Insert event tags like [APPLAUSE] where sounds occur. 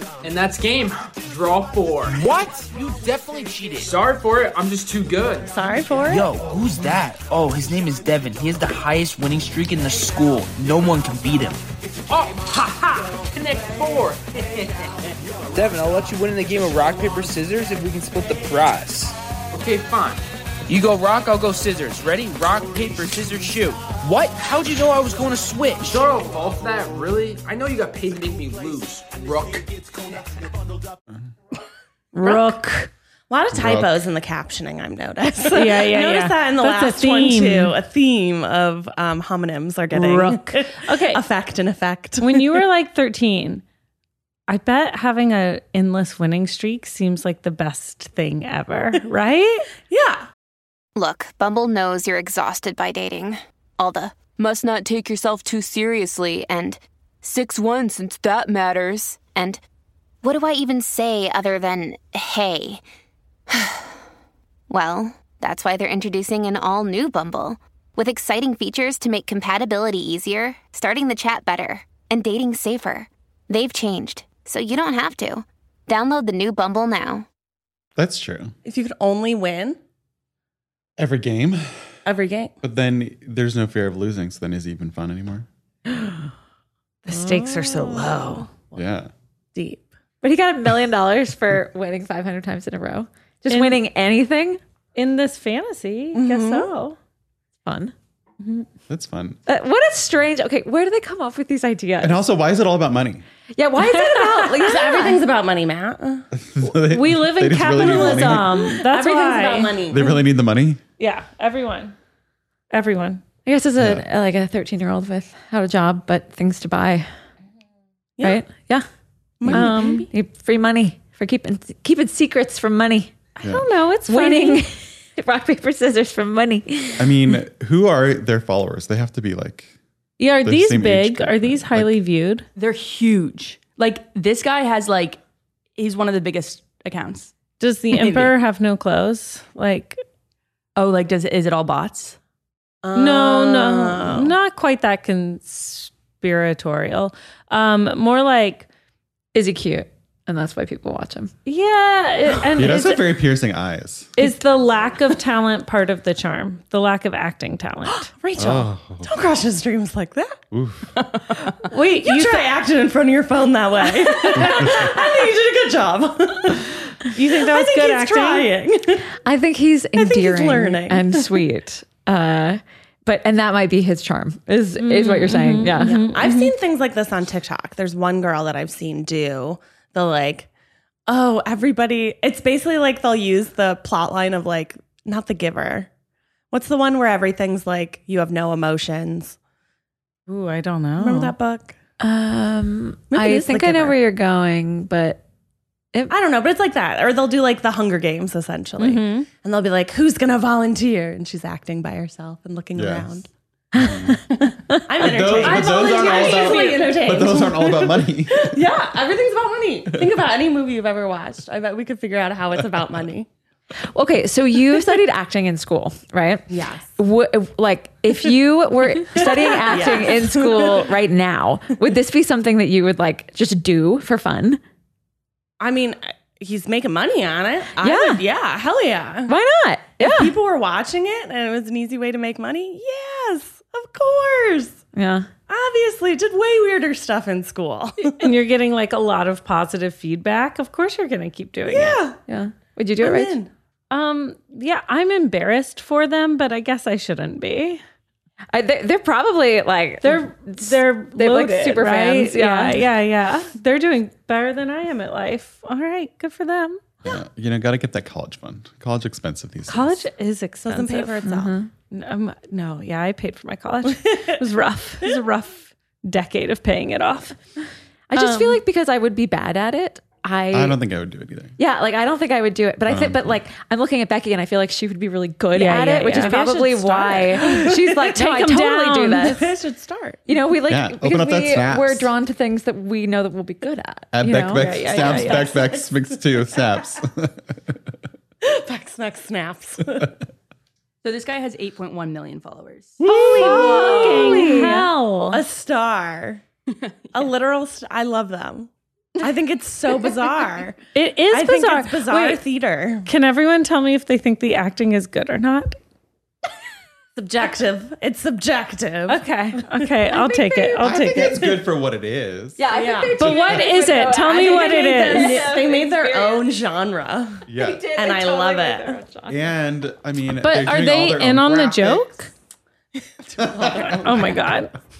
And that's game. Draw four. What? You definitely cheated. Sorry for it. I'm just too good. Sorry for it. Yo, who's that? Oh, his name is Devin. He has the highest winning streak in the school. No one can beat him. Oh, haha. Connect four. [LAUGHS] Devin, I'll let you win in the game of rock, paper, scissors if we can split the prize. okay, fine. You go rock, I'll go scissors. Ready? Rock, paper, scissors, shoot. What? How'd you know I was going to switch? Shut up off that, really? I know you got paid to make me lose, Rook. Rook. A lot of typos in the captioning, I've [LAUGHS] noticed. Yeah, yeah, Notice yeah. that in the That's a last one theme. too. A theme of um, homonyms are getting Rook. [LAUGHS] [LAUGHS] Okay. effect and effect. when you were like 13, I bet having a endless winning streak seems like the best thing [LAUGHS] ever, right? yeah, Look, Bumble knows you're exhausted by dating. All the must not take yourself too seriously and 6 1 since that matters. And what do I even say other than hey? [SIGHS] well, that's why they're introducing an all new Bumble with exciting features to make compatibility easier, starting the chat better, and dating safer. They've changed, so you don't have to. Download the new Bumble now. That's true. if you could only win Every game. every game. But then there's no fear of losing, so then is it even fun anymore? The stakes are so low. Yeah. Deep. But he got a million dollars for winning 500 times in a row. Just winning anything. In this fantasy, guess Mm-hmm. so. Fun. That's fun. Uh, what a strange. Okay, where do they come up with these ideas? [LAUGHS] And also, why is it all about money? [LAUGHS] Yeah, why is it about like Ah. Everything's about money, Matt. We live in They just really need money. capitalism. That's Everything's why. about money. They really need the money? Yeah, everyone. Everyone. I guess as a like a 13 year old with out a job but things to buy, right? Yeah, Um, You- free money for keeping keeping secrets from money, I don't know. It's funny. winning [LAUGHS] rock paper scissors from money. I mean, who are their followers? They have to be like, Yeah, are They're these same age big? group, Are these right? highly viewed? They're huge. Like this guy has like he's one of the biggest accounts. Does the emperor have no clothes? Like, Oh, like does is it all bots? no, Oh. no, not quite that conspiratorial. Um, more like, Is he cute? And that's why people watch him. yeah, it- and he does is, have very piercing eyes. is the lack of talent part of the charm? The lack of acting [GASPS] talent. [GASPS] Rachel, don't crush his dreams like that. Wait, You, you, try acting in front of your phone that way. [LAUGHS] I think you did a good job. [LAUGHS] th- you think that I was think good he's acting? trying. I think he's he's endearing learning. and sweet. Uh, but and that might be his charm. Is is what you're saying? yeah. Mm-hmm. I've seen things like this on TikTok. There's one girl that I've seen do the like, oh, everybody. It's basically like they'll use the plot line of like, not the giver. What's the one where everything's like, you have no emotions? Ooh, I don't know. Remember that book? Um, Maybe it I is the think I know giver. where you're going, but I don't know, but it's like that. Or they'll do like the Hunger Games essentially. Mm-hmm. And they'll be like, who's going to volunteer? And she's acting by herself and looking Yeah. around. [LAUGHS] I'm entertained. those- but I'm those aren't all about- easily entertained. But those aren't all about money. [LAUGHS] Yeah, everything's about money. Think about any movie you've ever watched. I bet we could figure out how it's about money. okay. So you studied acting in school, right? Yes. Wo- like if you were studying acting in school right now, would this be something that you would like just do for fun? I mean, he's making money on it. I Yeah. would- yeah. Hell yeah. Why not? Yeah. People were watching it and it was an easy way to make money. Yes, of course. Yeah. Obviously, did way weirder stuff in school. And you're getting like a lot of positive feedback. Of course, you're going to keep doing it. yeah. Yeah. Would you do it, I'm Rach? in. Um, yeah, I'm embarrassed for them, but I guess I shouldn't be. I, they, they're probably like They're they're They have, like, loaded, super right? fans, Yeah. yeah. yeah, yeah, They're doing better than I am at life. All right, good for them. Yeah. You know, got to get that college fund. College expensive these days. College is expensive. Doesn't pay for itself. No, um, no, yeah, I paid for my [LAUGHS] college. it was rough. [LAUGHS] It was a rough decade of paying it off. I just feel like because I would be bad at it, I I don't think I would do it either. Yeah, like I don't think I would do it, but I think, but like I'm looking at Becky and I feel like she would be really good Yeah, at yeah, it, which yeah. is Maybe I should probably start. why she's like, no, Take I 'em totally do down. [LAUGHS] this. I should start. You know, we like Yeah, open because up that we snaps. we're drawn to things that we know that we'll be good at. At you back, know? back, snaps, back, back, smix two, snaps. Back snack snaps. So this guy has 8.1 million followers. Holy hell. A star. A literal st- I love them. I think it's so bizarre. It is I think bizarre. it's bizarre Wait, theater. Can everyone tell me if they think the acting is good or not? Subjective. It's subjective. [LAUGHS] Okay. Okay. I'll take it. I'll I take think it's it. good for what it is. Yeah, I think But what is it? Tell me what it is. They made their own genre. Yeah. And I love it. And I mean, But they're are doing all they their in own on the graphics. joke? oh my god.